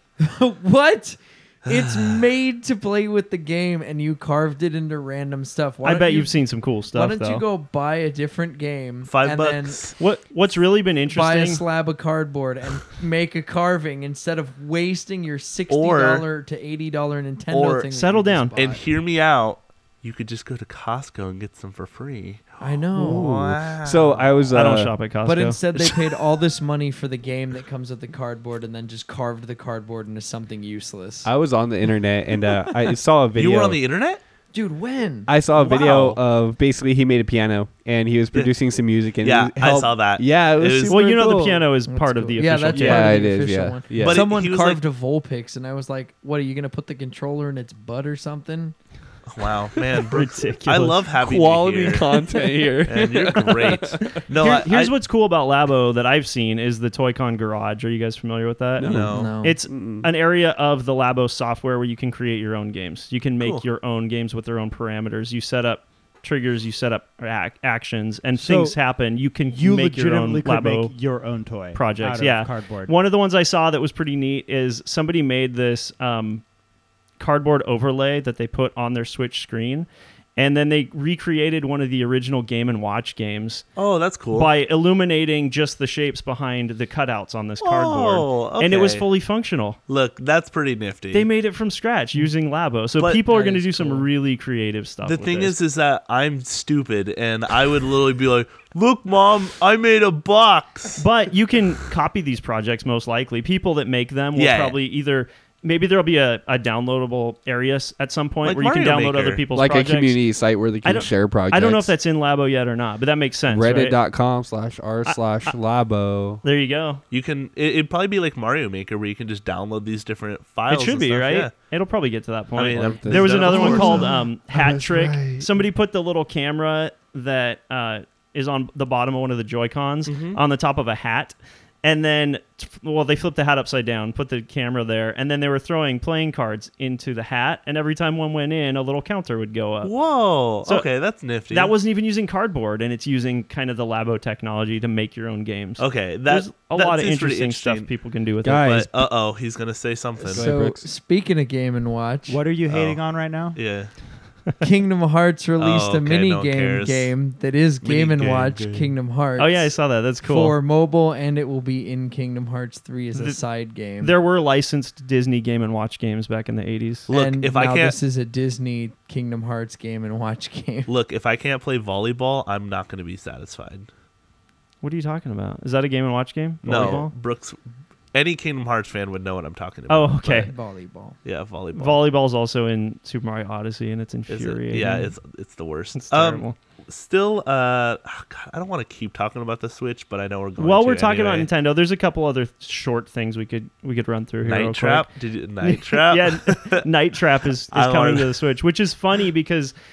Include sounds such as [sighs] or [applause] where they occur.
[laughs] what? [sighs] It's made to play with the game, and you carved it into random stuff. Why I don't bet you, you, have seen some cool Why stuff. don't though. you go buy a different game? Five and then bucks. What What's really been Buy a interesting? slab of cardboard [laughs] and make a carving instead of wasting your sixty Or- dollar to eighty dollar Nintendo or- thing. that Settle you just down. bought. And hear me out. You could just go to Costco and get some for free. I know. Wow. So I was. Uh, I don't shop at Costco. But instead, they paid all this money for the game that comes with the cardboard, and then just carved the cardboard into something useless. I was on the internet and uh, [laughs] I saw a video. you were on the internet. Dude, when? I saw a video Wow. of basically he made a piano and he was producing some music and Yeah, he I helped- saw that. Yeah, it was, It was- well, you know super the cool. [laughs] piano [laughs] is That's part of cool. the yeah, official. that's Yeah, part of it the is, official yeah. one. Yeah. But it- Someone he was carved a Vulpix, and I was like, "What are you gonna put the controller in its butt or something?" Wow, [laughs] man, Brooks, I Ridiculous. love having you quality here. content here. and you're great. [laughs] No, Here- I, here's I- what's cool about Labo that I've seen is the ToyCon Garage. Are you guys familiar with that? No. No, It's an area of the Labo software where you can create your own games. You can make Cool. your own games with their own parameters. You set up triggers, you set up ac- actions, and So things happen. You can You make your own legitimately could Labo make your own toy projects. out of yeah, cardboard. One of the ones I saw that was pretty neat is somebody made this um, cardboard overlay that they put on their Switch screen, and then they recreated one of the original Game and Watch games Oh, that's cool. by illuminating just the shapes behind the cutouts on this cardboard, Oh, and it was okay. fully functional. Look, that's pretty nifty. They made it from scratch using Labo, so But- people are That going to is do some cool. really creative stuff. the with thing this. is, is that I'm stupid, and I would literally be like, "Look, mom, I made a box." But you can copy these projects most likely. People that make them will Yeah. probably either maybe there'll be a, a downloadable area s- at some point Like where you can Mario download Maker. other people's like projects. a community site where they I can don't- share projects. I don't know if that's in Labo yet or not, but that makes sense. right? reddit.com slash r slash labo. There you go. You can. It, it'd probably be like Mario Maker, where you can just download these different files. it should and be stuff, right. yeah. It'll probably get to that point. I mean, I'm- there was Of another one course. called um, Hat Trick. Somebody put the little camera that uh, is on the bottom of one of the Joy Cons Mm-hmm. on the top of a hat. And then, t- well, they flipped the hat upside down, put the camera there, and then they were throwing playing cards into the hat. And every time one went in, a little counter would go up. Whoa. So- okay, that's nifty. That wasn't even using cardboard, and it's using kind of the Labo technology to make your own games. okay. That, There's a that lot of seems pretty interesting stuff interesting, people can do with it. Guys, But uh oh, he's gonna say something. Go ahead, so Brooks. speaking of Game and Watch, What [laughs] are you hating on right now? yeah. Kingdom Hearts released Oh, a okay, mini no one game cares. game that is Game and Minigame Watch game. Kingdom Hearts. Oh, yeah, I saw that. That's cool. For mobile, and it will be in Kingdom Hearts three as a Th- side game. There were licensed Disney Game and Watch games back in the 80s. Look, and if I now can't this is a Disney Kingdom Hearts Game and Watch [laughs] game. look, if I can't play volleyball, I'm not gonna be satisfied. What are you talking about? Is that a Game and Watch game? No, Brooks. Any Kingdom Hearts fan would know what I'm talking about. Oh, okay. Volleyball. but yeah, volleyball. Volleyball's also in Super Mario Odyssey, and it's Is it? infuriating. Yeah, it's it's the worst. It's Um, terrible. still, uh, oh, God, I don't want to keep talking about the Switch, but I know we're going. While to we're talking anyway. about Nintendo, there's a couple other short things we could we could run through here. real Night quick. Trap, did [laughs] you, Night Trap, [laughs] yeah, Night Trap is, is I coming wanted- to the Switch, which is funny because